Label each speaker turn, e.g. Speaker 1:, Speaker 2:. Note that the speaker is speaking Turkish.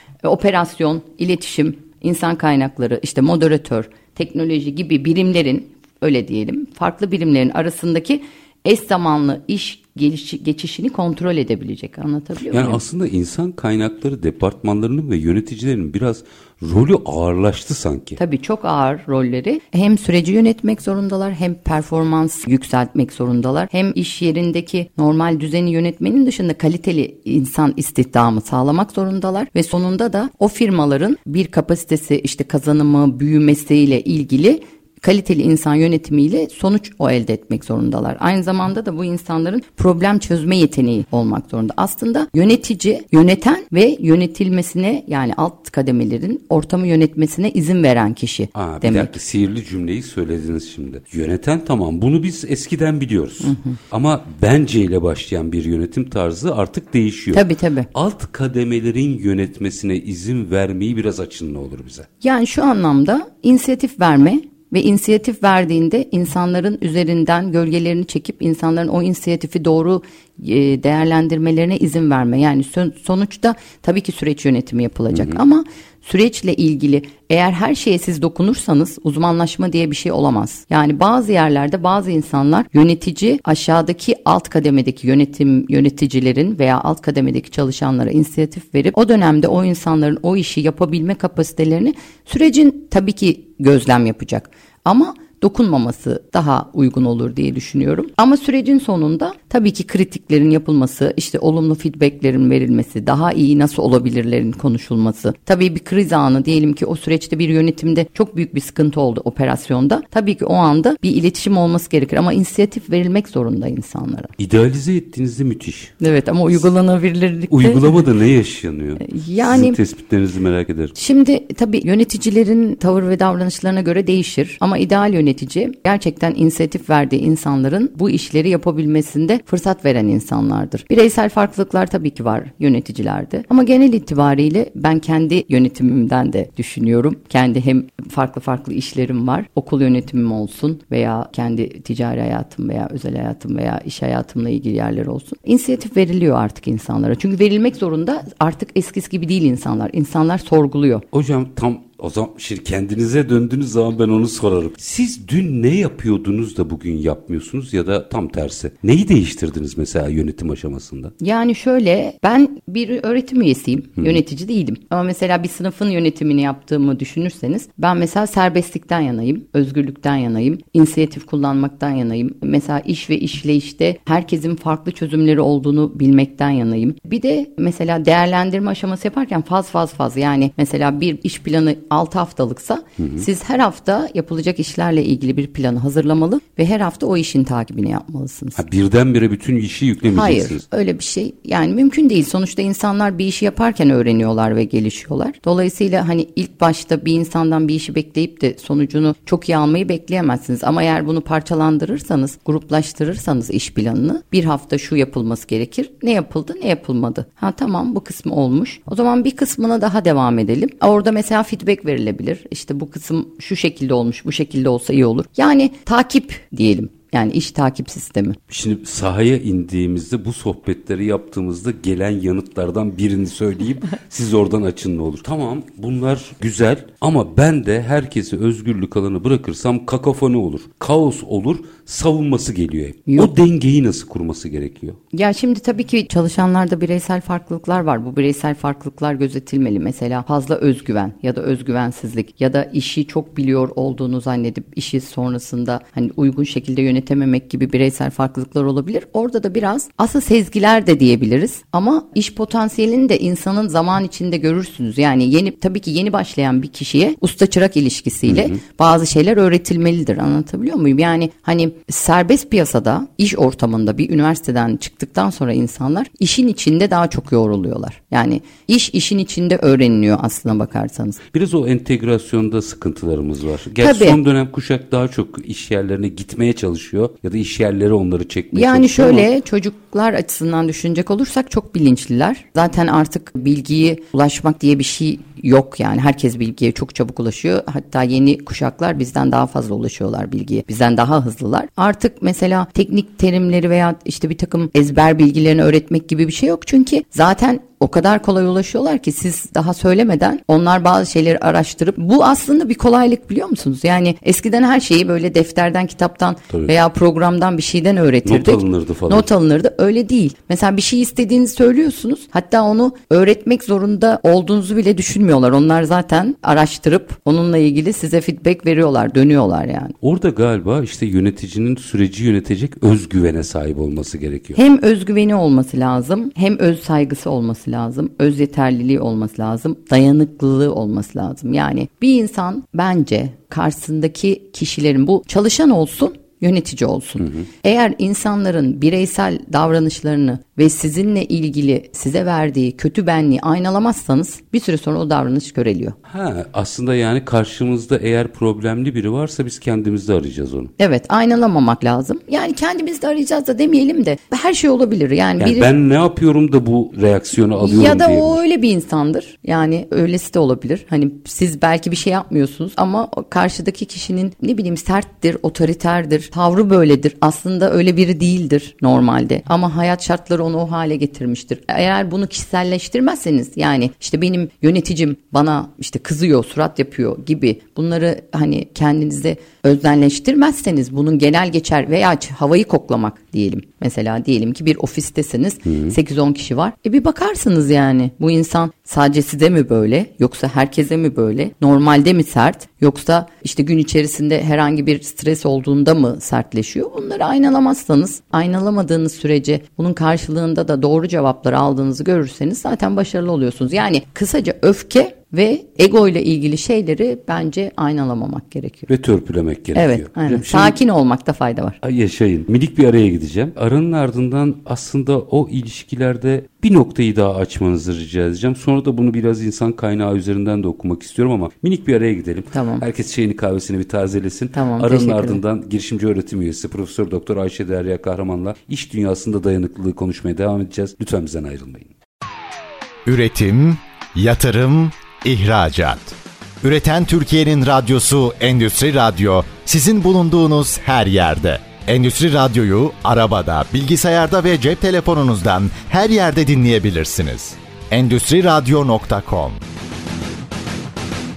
Speaker 1: operasyon, iletişim, insan kaynakları, işte moderatör, teknoloji gibi birimlerin öyle diyelim farklı birimlerin arasındaki eş zamanlı iş geliş, geçişini kontrol edebilecek. Anlatabiliyor
Speaker 2: yani
Speaker 1: muyum?
Speaker 2: aslında insan kaynakları departmanlarının ve yöneticilerin biraz rolü ağırlaştı sanki.
Speaker 1: Tabii çok ağır rolleri. Hem süreci yönetmek zorundalar hem performans yükseltmek zorundalar. Hem iş yerindeki normal düzeni yönetmenin dışında kaliteli insan istihdamı sağlamak zorundalar. Ve sonunda da o firmaların bir kapasitesi işte kazanımı büyümesiyle ilgili kaliteli insan yönetimiyle sonuç o elde etmek zorundalar. Aynı zamanda da bu insanların problem çözme yeteneği olmak zorunda. Aslında yönetici, yöneten ve yönetilmesine yani alt kademelerin ortamı yönetmesine izin veren kişi
Speaker 2: Aa, bir
Speaker 1: demek.
Speaker 2: dakika sihirli cümleyi söylediniz şimdi. Yöneten tamam bunu biz eskiden biliyoruz. Ama bence ile başlayan bir yönetim tarzı artık değişiyor.
Speaker 1: Tabii tabii.
Speaker 2: Alt kademelerin yönetmesine izin vermeyi biraz açın ne olur bize.
Speaker 1: Yani şu anlamda inisiyatif verme ve inisiyatif verdiğinde insanların üzerinden gölgelerini çekip insanların o inisiyatifi doğru e, değerlendirmelerine izin verme. Yani son- sonuçta tabii ki süreç yönetimi yapılacak ama süreçle ilgili eğer her şeye siz dokunursanız uzmanlaşma diye bir şey olamaz. Yani bazı yerlerde bazı insanlar yönetici aşağıdaki alt kademedeki yönetim yöneticilerin veya alt kademedeki çalışanlara inisiyatif verip o dönemde o insanların o işi yapabilme kapasitelerini sürecin tabii ki gözlem yapacak. Ama dokunmaması daha uygun olur diye düşünüyorum. Ama sürecin sonunda tabii ki kritiklerin yapılması, işte olumlu feedbacklerin verilmesi, daha iyi nasıl olabilirlerin konuşulması. Tabii bir kriz anı diyelim ki o süreçte bir yönetimde çok büyük bir sıkıntı oldu operasyonda. Tabii ki o anda bir iletişim olması gerekir ama inisiyatif verilmek zorunda insanlara.
Speaker 2: İdealize ettiğinizde müthiş.
Speaker 1: Evet ama uygulanabilirlikte...
Speaker 2: Uygulamada ne yaşanıyor?
Speaker 1: Yani-
Speaker 2: Sizin tespitlerinizi merak ederim.
Speaker 1: Şimdi tabii yöneticilerin tavır ve davranışlarına göre değişir ama ideal yönetici gerçekten inisiyatif verdiği insanların bu işleri yapabilmesinde fırsat veren insanlardır. Bireysel farklılıklar tabii ki var yöneticilerde ama genel itibariyle ben kendi yönetimimden de düşünüyorum. Kendi hem farklı farklı işlerim var. Okul yönetimim olsun veya kendi ticari hayatım veya özel hayatım veya iş hayatımla ilgili yerler olsun. İnisiyatif veriliyor artık insanlara. Çünkü verilmek zorunda artık eskisi gibi değil insanlar. İnsanlar sorguluyor.
Speaker 2: Hocam tam o zaman şimdi kendinize döndüğünüz zaman ben onu sorarım. Siz dün ne yapıyordunuz da bugün yapmıyorsunuz ya da tam tersi? Neyi değiştirdiniz mesela yönetim aşamasında?
Speaker 1: Yani şöyle ben bir öğretim üyesiyim. Yönetici değilim. Ama mesela bir sınıfın yönetimini yaptığımı düşünürseniz ben mesela serbestlikten yanayım. Özgürlükten yanayım. inisiyatif kullanmaktan yanayım. Mesela iş ve işleyişte herkesin farklı çözümleri olduğunu bilmekten yanayım. Bir de mesela değerlendirme aşaması yaparken faz faz faz yani mesela bir iş planı 6 haftalıksa siz her hafta yapılacak işlerle ilgili bir planı hazırlamalı ve her hafta o işin takibini yapmalısınız.
Speaker 2: Ha, birdenbire bütün işi yüklemeyeceksiniz.
Speaker 1: Hayır öyle bir şey yani mümkün değil. Sonuçta insanlar bir işi yaparken öğreniyorlar ve gelişiyorlar. Dolayısıyla hani ilk başta bir insandan bir işi bekleyip de sonucunu çok iyi almayı bekleyemezsiniz. Ama eğer bunu parçalandırırsanız, gruplaştırırsanız iş planını bir hafta şu yapılması gerekir. Ne yapıldı ne yapılmadı. Ha tamam bu kısmı olmuş. O zaman bir kısmına daha devam edelim. Orada mesela feedback verilebilir. İşte bu kısım şu şekilde olmuş bu şekilde olsa iyi olur. Yani takip diyelim. Yani iş takip sistemi.
Speaker 2: Şimdi sahaya indiğimizde bu sohbetleri yaptığımızda gelen yanıtlardan birini söyleyeyim. siz oradan açın ne olur. Tamam bunlar güzel ama ben de herkesi özgürlük alanı bırakırsam kakafoni olur. Kaos olur savunması geliyor hep.
Speaker 1: Yok.
Speaker 2: O dengeyi nasıl kurması gerekiyor?
Speaker 1: Ya şimdi tabii ki çalışanlarda bireysel farklılıklar var. Bu bireysel farklılıklar gözetilmeli. Mesela fazla özgüven ya da özgüvensizlik ya da işi çok biliyor olduğunu zannedip işi sonrasında hani uygun şekilde yönetememek gibi bireysel farklılıklar olabilir. Orada da biraz aslında sezgiler de diyebiliriz. Ama iş potansiyelini de insanın zaman içinde görürsünüz. Yani yeni tabii ki yeni başlayan bir kişiye usta çırak ilişkisiyle bazı şeyler öğretilmelidir. Anlatabiliyor muyum? Yani hani serbest piyasada iş ortamında bir üniversiteden çıktıktan sonra insanlar işin içinde daha çok yoğruluyorlar. Yani iş işin içinde öğreniliyor aslına bakarsanız.
Speaker 2: Biraz o entegrasyonda sıkıntılarımız var. Gerçi
Speaker 1: Tabii.
Speaker 2: son dönem kuşak daha çok iş yerlerine gitmeye çalışıyor ya da iş yerleri onları çekmeye
Speaker 1: Yani
Speaker 2: çalışıyor ama-
Speaker 1: şöyle çocuklar açısından düşünecek olursak çok bilinçliler. Zaten artık bilgiyi ulaşmak diye bir şey yok yani. Herkes bilgiye çok çabuk ulaşıyor. Hatta yeni kuşaklar bizden daha fazla ulaşıyorlar bilgiye. Bizden daha hızlılar. Artık mesela teknik terimleri veya işte bir takım ezber bilgilerini öğretmek gibi bir şey yok. Çünkü zaten o kadar kolay ulaşıyorlar ki siz daha söylemeden onlar bazı şeyleri araştırıp bu aslında bir kolaylık biliyor musunuz? Yani eskiden her şeyi böyle defterden, kitaptan
Speaker 2: Tabii.
Speaker 1: veya programdan bir şeyden öğretirdik.
Speaker 2: Not alınırdı falan.
Speaker 1: Not alınırdı. Öyle değil. Mesela bir şey istediğinizi söylüyorsunuz. Hatta onu öğretmek zorunda olduğunuzu bile düşünmüyorlar. Onlar zaten araştırıp onunla ilgili size feedback veriyorlar, dönüyorlar yani.
Speaker 2: Orada galiba işte yöneticinin süreci yönetecek özgüvene sahip olması gerekiyor.
Speaker 1: Hem özgüveni olması lazım, hem öz saygısı olması lazım, öz yeterliliği olması lazım, dayanıklılığı olması lazım. Yani bir insan bence karşısındaki kişilerin bu çalışan olsun, yönetici olsun. Eğer insanların bireysel davranışlarını ve sizinle ilgili size verdiği kötü benliği aynalamazsanız bir süre sonra o davranış köreliyor.
Speaker 2: Ha, aslında yani karşımızda eğer problemli biri varsa biz kendimizde arayacağız onu.
Speaker 1: Evet aynalamamak lazım. Yani kendimizde arayacağız da demeyelim de her şey olabilir. Yani,
Speaker 2: Yani
Speaker 1: biri...
Speaker 2: ben ne yapıyorum da bu reaksiyonu alıyorum
Speaker 1: Ya da o öyle bir insandır. Yani öylesi de olabilir. Hani siz belki bir şey yapmıyorsunuz ama karşıdaki kişinin ne bileyim serttir, otoriterdir, tavrı böyledir. Aslında öyle biri değildir normalde. Ama hayat şartları onu o hale getirmiştir. Eğer bunu kişiselleştirmezseniz yani işte benim yöneticim bana işte kızıyor, surat yapıyor gibi bunları hani kendinize öznelleştirmezseniz bunun genel geçer veya havayı koklamak diyelim. Mesela diyelim ki bir ofistesiniz 8-10 kişi var. E bir bakarsınız yani bu insan sadece size mi böyle yoksa herkese mi böyle? Normalde mi sert yoksa işte gün içerisinde herhangi bir stres olduğunda mı sertleşiyor? Bunları aynalamazsanız aynalamadığınız sürece bunun karşılığında da doğru cevapları aldığınızı görürseniz zaten başarılı oluyorsunuz. Yani kısaca öfke ve ego ile ilgili şeyleri bence aynalamamak gerekiyor.
Speaker 2: Ve törpülemek gerekiyor.
Speaker 1: Evet, aynen.
Speaker 2: Şimdi-
Speaker 1: Sakin olmakta fayda var.
Speaker 2: Ay yaşayın. Minik bir araya gideceğim. Aranın ardından aslında o ilişkilerde bir noktayı daha açmanızı rica edeceğim. Sonra da bunu biraz insan kaynağı üzerinden de okumak istiyorum ama minik bir araya gidelim.
Speaker 1: Tamam.
Speaker 2: Herkes çayını kahvesini bir tazelesin.
Speaker 1: Tamam,
Speaker 2: Aranın ardından girişimci öğretim üyesi Profesör Doktor Ayşe Derya Kahraman'la iş dünyasında dayanıklılığı konuşmaya devam edeceğiz. Lütfen bizden ayrılmayın.
Speaker 3: Üretim, yatırım, ihracat. Üreten Türkiye'nin radyosu Endüstri Radyo sizin bulunduğunuz her yerde. Endüstri Radyo'yu arabada, bilgisayarda ve cep telefonunuzdan her yerde dinleyebilirsiniz. Endüstri Radyo.com